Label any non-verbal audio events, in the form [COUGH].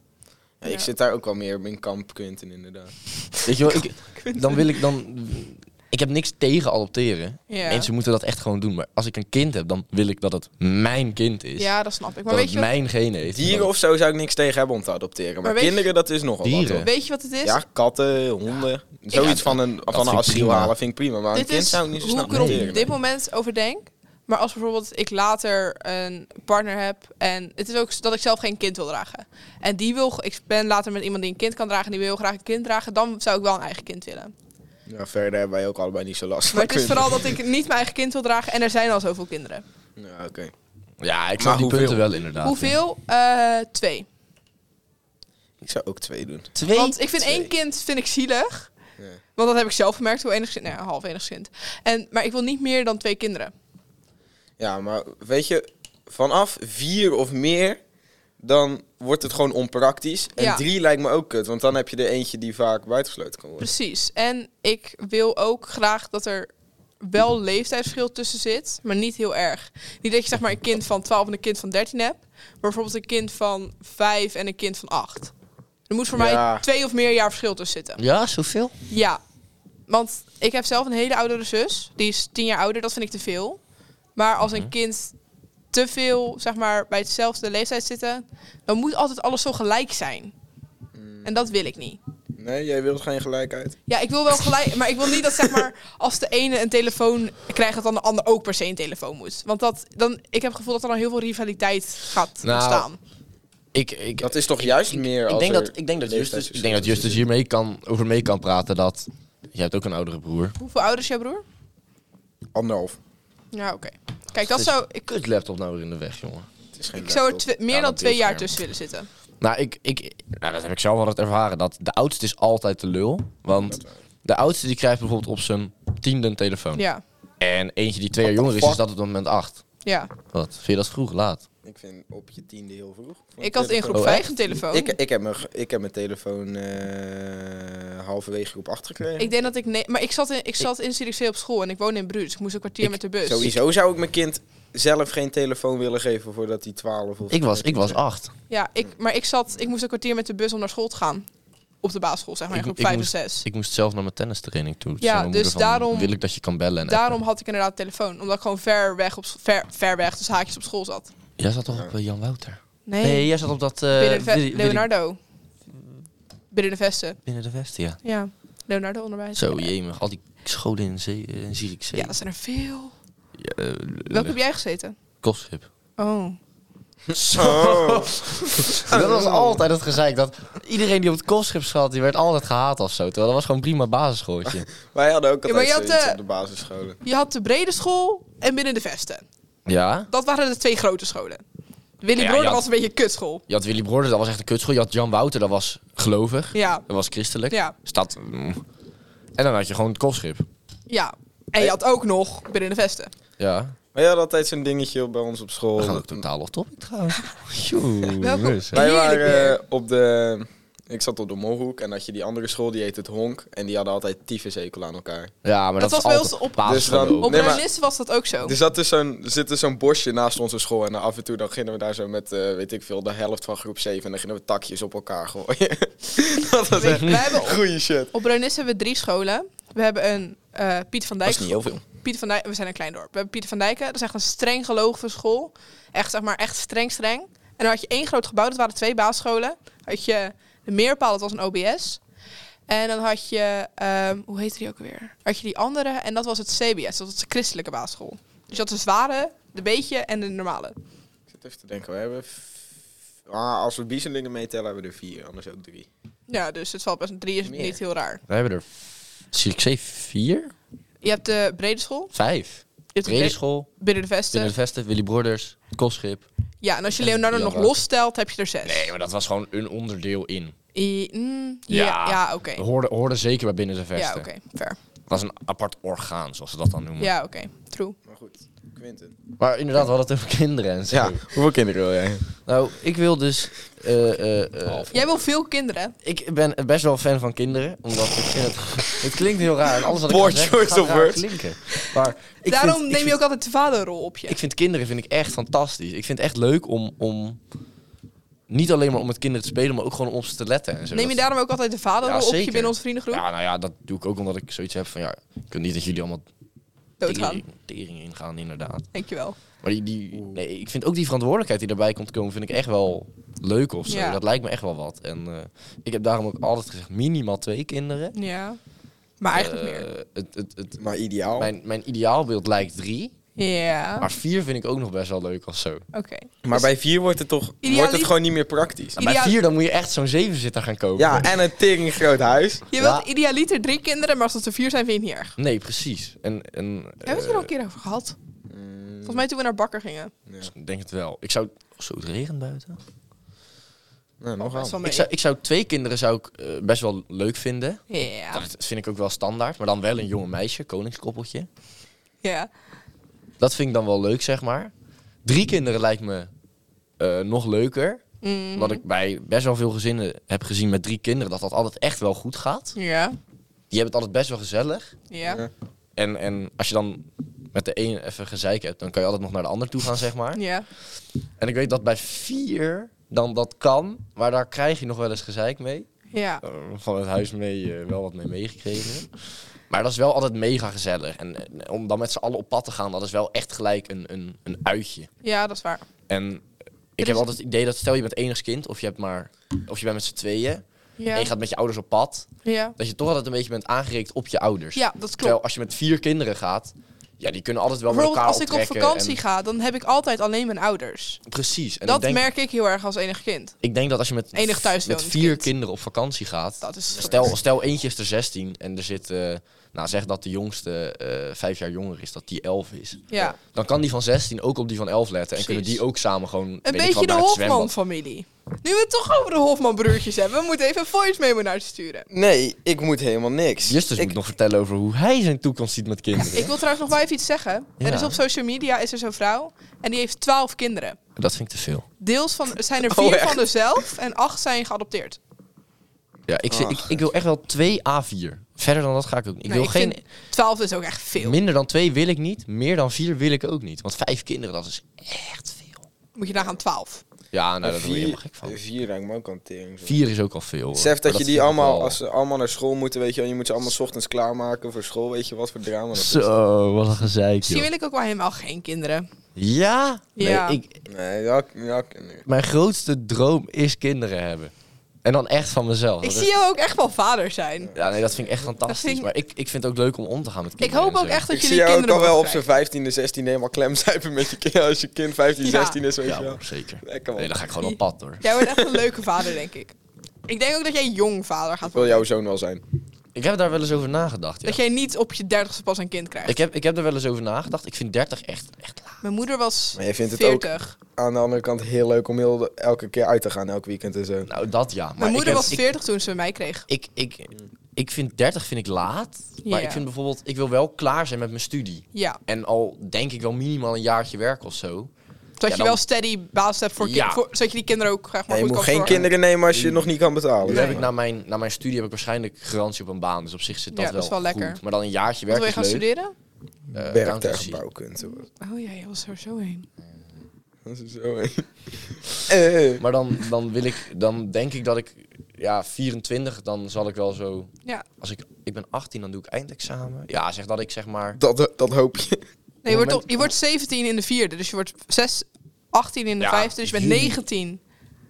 Ja. Ik zit daar ook wel meer in kamp Quinten, inderdaad. Weet je wel, [LAUGHS] ik, dan wil ik dan... Ik heb niks tegen adopteren. Ja. Mensen moeten dat echt gewoon doen. Maar als ik een kind heb, dan wil ik dat het mijn kind is. Ja, dat snap ik. Maar dat weet het je, wat, mijn genen heeft. Dieren of zo zou ik niks tegen hebben om te adopteren. Maar, Maar weet je- kinderen, dat is nogal Dieren. wat. weet je wat het is? hoor. Ja, katten, honden. Zoiets Ja, van een, van vind een ik asiel prima. halen vind ik prima. Maar een dit kind is zou ik niet zo hoe snel ik er op adopteren. dit moment over denk. Maar als bijvoorbeeld ik later een partner heb en het is ook dat ik zelf geen kind wil dragen. En die wil, ik ben later met iemand die een kind kan dragen en die wil heel graag een kind dragen, dan zou ik wel een eigen kind willen. Ja, verder hebben wij ook allebei niet zo last Maar van het is kinderen. vooral dat ik niet mijn eigen kind wil dragen en er zijn al zoveel kinderen. Ja, oké. Ja, ik Maar snap die hoeveel? punten wel inderdaad. Hoeveel? Eh, twee. Ik zou ook twee doen. Twee? Want ik vind Twee. één kind vind ik zielig. Ja. Want dat heb ik zelf gemerkt, hoe enigszins, nou, ja, half enigszins. En, maar ik wil niet meer dan twee kinderen. Ja, maar weet je, vanaf vier of meer, dan wordt het gewoon onpraktisch. En Ja. drie lijkt me ook kut, want dan heb je er eentje die vaak buitengesloten kan worden. Precies. En ik wil ook graag dat er wel leeftijdsverschil tussen zit, maar niet heel erg. Niet dat je zeg maar een kind van 12 en een kind van 13 hebt, maar bijvoorbeeld een kind van 5 en een kind van 8. Er moet voor Ja. mij twee of meer jaar verschil tussen zitten. Ja, zoveel? Ja, want ik Mhm. heb zelf een hele oudere zus. Die is tien jaar ouder, dat vind ik te veel. Maar als een kind te veel zeg maar, bij hetzelfde leeftijd zitten, dan moet altijd alles zo gelijk zijn. Mm. En dat wil ik niet. Nee, jij wilt geen gelijkheid. Ja, ik wil wel gelijk, maar ik wil niet dat zeg [LAUGHS] maar als de ene een telefoon krijgt, dat dan de ander ook per se een telefoon moet. Want dat, dan, ik heb het gevoel dat er dan heel veel rivaliteit gaat Nou, ontstaan. Ik, ik, Dat is toch juist meer ik als denk er dat, ik denk dat Justus, ik denk leeftijdsverschil dat Justus tussen hiermee kan, over mee kan praten dat... Jij hebt ook een oudere broer. Hoeveel ouders is jouw broer? zit. Anderhalf. Ja, oké. Kijk, dat Dus- zou ik, Kut laptop nou weer in de weg, jongen. Het is geen ik zou er laptop. twe- meer Ja, dan dat twee jaar beeldscherm. tussen willen zitten. Nou, ik, ik, nou, dat heb ik zelf altijd ervaren. Dat de oudste is altijd de lul. Want de oudste die krijgt bijvoorbeeld op zijn tiende een telefoon. Ja, En eentje die twee jaar What the jonger fuck? is, is dat op dat moment acht. ja. Wat? Vind je dat vroeg, laat? Ik vind op je tiende heel vroeg. Voor Ik een had in groep Oh, vijf echt? een telefoon. Ik, Ik, ik, heb mijn, ge- ik heb mijn telefoon eh, halverwege groep 8 gekregen. denk dat ik nee, maar ik zat in, ik zat in Zierikzee op school en ik woonde in Bruges. ik moest een kwartier Ik- met de bus. Sowieso zou ik mijn kind zelf geen telefoon willen geven voordat hij 12 of Ik was, ik was 13 acht. Ja, ik, maar ik zat, ik moest een kwartier met de bus om naar school te gaan. Op de basisschool, zeg maar, in Ik- groep ik 5 en moest- 6. Ik moest zelf naar mijn tennistraining toe. Toen Ja, zei mijn moeder dus van, daarom- Wil ik dat je kan bellen en Daarom had ik inderdaad telefoon, omdat ik gewoon ver weg, op, s- ver, ver weg, dus haakjes op school zat. appen. Jij zat toch op eh, Jan Wouter? Nee, Nee, jij zat op dat... eh, binnen de ve- Willy- Mm. Willy- Leonardo. Binnen de vesten, Binnen de Westen, ja. ja. Leonardo onderwijs. Zo, jemig. Al die scholen in, zee, eh, in Zierikzee. Ja, dat zijn er veel. Ja, eh, Welke heb jij gezeten? Kostschip. Oh. [LAUGHS] Oh. Dat was altijd het gezeik. Dat iedereen die op het kostschip zat, die werd altijd gehaat of zo. Terwijl dat was gewoon prima basisschooltje. Wij hadden ook Ja, maar altijd je had, zoiets eh, op de basisscholen. Je had de brede school en binnen de vesten. [LAUGHS] ja? Dat waren de twee grote scholen. Willy Ja, Broder je had- was een beetje een kutschool. Je had Willy Broders, dat was echt een kutschool. Je had Jan Wouter, dat was gelovig. Ja, Dat was christelijk. ja, Stad. mm. En dan had je gewoon het kostschip. ja. En je had ook nog binnen de vesten. Ja. Maar je had altijd zo'n dingetje op- bij ons op school. We gaan ook totaal off [LAUGHS] topic trouwens. Joe, Welkom. jongens, hè. Wij Heerlijk waren weer. eh, op de... Ik zat op de Molhoek en had je die andere school, die heet het Honk. En die hadden altijd tyfushekel aan elkaar. Ja, maar dat, Dat is was bij ons altijd op- basisschool Dus dan- ook. Op Nee, maar- Reunisse was dat ook zo. Er zat dus zo'n, er zit dus zo'n bosje naast onze school. En dan af en toe dan gingen we daar zo met, eh, weet ik veel, de helft van groep 7. En dan gingen we takjes op elkaar gooien. [LAUGHS] dat was Weet- echt wij hebben op, goeie shit. op Reunisse hebben we drie scholen. We hebben een eh Pieter van Dijk. veel. Pieter van Dijk, we zijn een klein dorp. We hebben Pieter van Dijken, dat is echt een streng gelovige school. Echt, zeg maar, echt streng, streng. En dan had je één groot gebouw, dat waren twee basisscholen. Had je de Meerpaal, dat was een OBS. En dan had je, ehm, hoe heette die ook weer? Had je die andere, en dat was het CBS, dat was de christelijke basisschool. Dus je had de zware, de beetje en de normale. Ik zit even te denken, we hebben... v- Ah, als we biezelingen meetellen, hebben we er vier. Anders ook drie. Ja, dus het valt best drie is Meer. niet heel raar. Wij hebben er, zie ik, zee, vier? Je hebt de brede school, Vijf. je hebt de Brede bre- school, binnen de vesten. binnen de vesten, Willy Broders, kostschip. Ja, en als je En Leonardo Jan nog Wouter. losstelt, heb je er zes. Nee, maar dat was gewoon een onderdeel in. I- mm, Ja. ja, ja oké. We hoorden, hoorden zeker bij binnen de Ja, oké, vesten. fair. Dat was een apart orgaan, zoals ze dat dan noemen. Ja, oké. True. Maar goed, Quinten. Maar inderdaad, we hadden het over kinderen en zo. Ja, hoeveel kinderen wil jij? Nou, ik wil dus... eh, eh, eh, Jij wil veel kinderen. Ik ben best wel fan van kinderen, omdat ik vind het... [LAUGHS] Het klinkt heel raar, en alles wat ik Poor ga zeggen choice gaat of raar words. klinken. Maar ik Daarom vind- ik neem je ook altijd de vaderrol op je. Ik vind kinderen vind ik echt fantastisch. Ik vind het echt leuk om, om niet alleen maar om met kinderen te spelen, maar ook gewoon om op ze te letten. En zo. neem je Dat- daarom ook altijd de vaderrol Ja, op je zeker. binnen onze vriendengroep? Ja, nou ja, dat doe ik ook omdat ik zoiets heb van ja, ik wil niet dat jullie allemaal Doodgaan. tering- tering ingaan, inderdaad. Dankjewel. Maar die, die, nee, ik vind ook die verantwoordelijkheid die daarbij komt komen, vind ik echt wel leuk of zo. Ja. Dat lijkt me echt wel wat. En eh, ik heb daarom ook altijd gezegd minimaal twee kinderen. Ja. Maar eigenlijk meer. Eh, Het, het, het, Maar ideaal. mijn, mijn ideaalbeeld lijkt drie, Oh. Ja. Eh, maar vier vind ik ook nog best wel leuk of zo. Oké. Dus Maar bij vier wordt het toch wordt het Idealie- gewoon niet meer praktisch. Nou, bij Ideaal- vier dan moet je echt zo'n zevenzitter gaan kopen. Ja, en een tering groot huis. Je Ja. wilt idealiter drie kinderen, maar als het er vier zijn, vind je het niet erg. Nee, precies. En, en, We hebben het eh, hier al een keer over gehad. Mm, Volgens mij toen we naar Bakker Oh, gingen. Ja. eh, Ik denk het wel. Ik zou... Zo, het regent buiten. Nou, Best wel nogal. mee. Ik zou, ik zou twee kinderen zou ik, eh, best wel leuk vinden. Ja. Dat vind ik ook wel standaard. Maar dan wel een jonge meisje, koningskoppeltje. Ja. Dat vind ik dan wel leuk, zeg maar. Drie kinderen lijkt me eh, nog leuker. Mm. Omdat ik bij best wel veel gezinnen heb gezien met drie kinderen... dat dat altijd echt wel goed gaat. Ja. Die hebben het altijd best wel gezellig. Ja. En, en als je dan met de een even gezeik hebt... dan kan je altijd nog naar de ander toe gaan, zeg maar. Ja. En ik weet dat bij vier dan dat kan, maar daar krijg je nog wel eens gezeik mee. Ja. Eh, van het huis mee eh, wel wat mee meegekregen. Maar dat is wel altijd mega gezellig. En eh, om dan met z'n allen op pad te gaan, dat is wel echt gelijk een, een, een uitje. Ja, dat is waar. En ik Er heb is- altijd het idee dat stel je bent enigskind of je, hebt maar, of je bent met z'n tweeën Ja, en je gaat met je ouders op pad, ja. dat je toch altijd een beetje bent aangereikt op je ouders. ja dat klopt. Terwijl als je met vier kinderen gaat, ja, die kunnen altijd wel met Bijvoorbeeld elkaar als ik op optrekken vakantie en- ga, dan heb ik altijd alleen mijn ouders. Precies. En ik, dat denk, merk ik heel erg als enig kind. ik denk dat als je met, Enig met thuiswonend vier kind. kinderen op vakantie gaat, Dat is Stel, stel eentje is er 16 en er zit, eh, nou zeg dat de jongste eh, vijf jaar jonger is, dat die 11 is. ja. Dan kan die van 16 ook op die van 11 letten en Precies. kunnen die ook samen gewoon een weet ik wat, beetje de naar het zwembad. Hofman-familie. Nu we het toch over de Hofman-broertjes hebben, we moeten even een voice memo naar ze sturen. Nee, ik moet helemaal niks. Justus ik, moet nog vertellen over hoe hij zijn toekomst ziet met kinderen. Ik wil trouwens nog wel even iets zeggen. Ja. Er is op social media is er zo'n vrouw en die heeft twaalf kinderen. Dat vind ik te veel. Deels van, zijn [LAUGHS] er Oh, vier echt? van zelf en acht zijn geadopteerd. Ja, ik, zie- Ach. ik, ik wil echt wel 2 A4. Verder dan dat ga ik ook niet. Ik Nee, wil ik geen, vind Twaalf is ook echt veel. minder dan 2 wil ik niet, meer dan 4 wil ik ook niet. Want vijf kinderen, dat is echt veel. Moet je nagaan twaalf. Ja, nou, daar word je vier, helemaal gek van. vier lijkt me ook aan tering. Vier is ook al veel. hoor. Besef Maar dat je vind die ik allemaal, wel- als ze allemaal naar school moeten, weet je wel, je moet ze allemaal 's ochtends klaarmaken voor school, weet je wat voor drama dat is. Zo, wat een gezeik, Misschien joh. wil ik ook wel helemaal geen kinderen. Ja? Ja. Nee, ik, Nee, ja, ja, nee. mijn grootste droom is kinderen hebben. En dan echt van mezelf. Ik Dat- zie jou ook echt wel vader zijn. Ja, nee, dat vind ik echt fantastisch. vind ik- Maar ik, ik vind het ook leuk om om te gaan met Ik kinderen. hoop en ook zo. echt dat Ik jullie zie jou ook kinderen al wel op mogen zijn 15e, 16e helemaal klemzuipen met je kind als je kind 15, Ja. 16 is, weet Ja, je wel. hoor, zeker. Lekker man. Nee, dan ga ik gewoon op pad, hoor. Jij wordt echt een leuke vader, denk ik. Ik denk ook dat jij jong vader gaat Ik wil worden. jouw zoon wel zijn. Ik heb daar wel eens over nagedacht, ja. Dat jij niet op je dertigste pas een kind krijgt. Ik heb, ik heb er wel eens over nagedacht. Ik vind 30 echt, echt laag. Mijn moeder was Maar je vindt het ook 40. aan de andere kant heel leuk om heel de- elke keer uit te gaan, elk weekend en zo. Nou, dat ja. Maar Mijn moeder ik heb- was ik- 40 toen ze mij kreeg. Ik, ik, ik, vind 30 vind ik laat. Maar Ja. ik vind bijvoorbeeld... Ik wil wel klaar zijn met mijn studie. Ja. En al denk ik wel minimaal een jaartje werk of zo. Zodat Ja, je dan- wel steady baas hebt voor, kind, Ja. voor- zodat je die kinderen ook graag maar En je goed moet kan geen zorgen. kinderen nemen als je het nog niet kan betalen. Nu Nee. zeg heb ik maar. na mijn, na mijn studie heb ik waarschijnlijk garantie op een baan. Dus op zich zit dat, Ja, dat is wel goed. lekker. Maar dan een jaartje Wat werk wil je is gaan leuk. studeren? Eh, accountancy. Werktuigbouwkunde. hoor. Oh ja, je was er zo heen. Dat is zo [LAUGHS] heen. Eh, Maar dan, dan wil ik, dan denk ik dat ik, ja, 24, dan zal ik wel zo. Ja. Als ik, ik ben 18, dan doe ik eindexamen. Ja, zeg dat ik zeg maar. dat, dat hoop je. Nee, je wordt, moment- op- je wordt 17 in de vierde, dus je wordt 6, 18 in de Ja, vijfde, dus je bent juni. 19.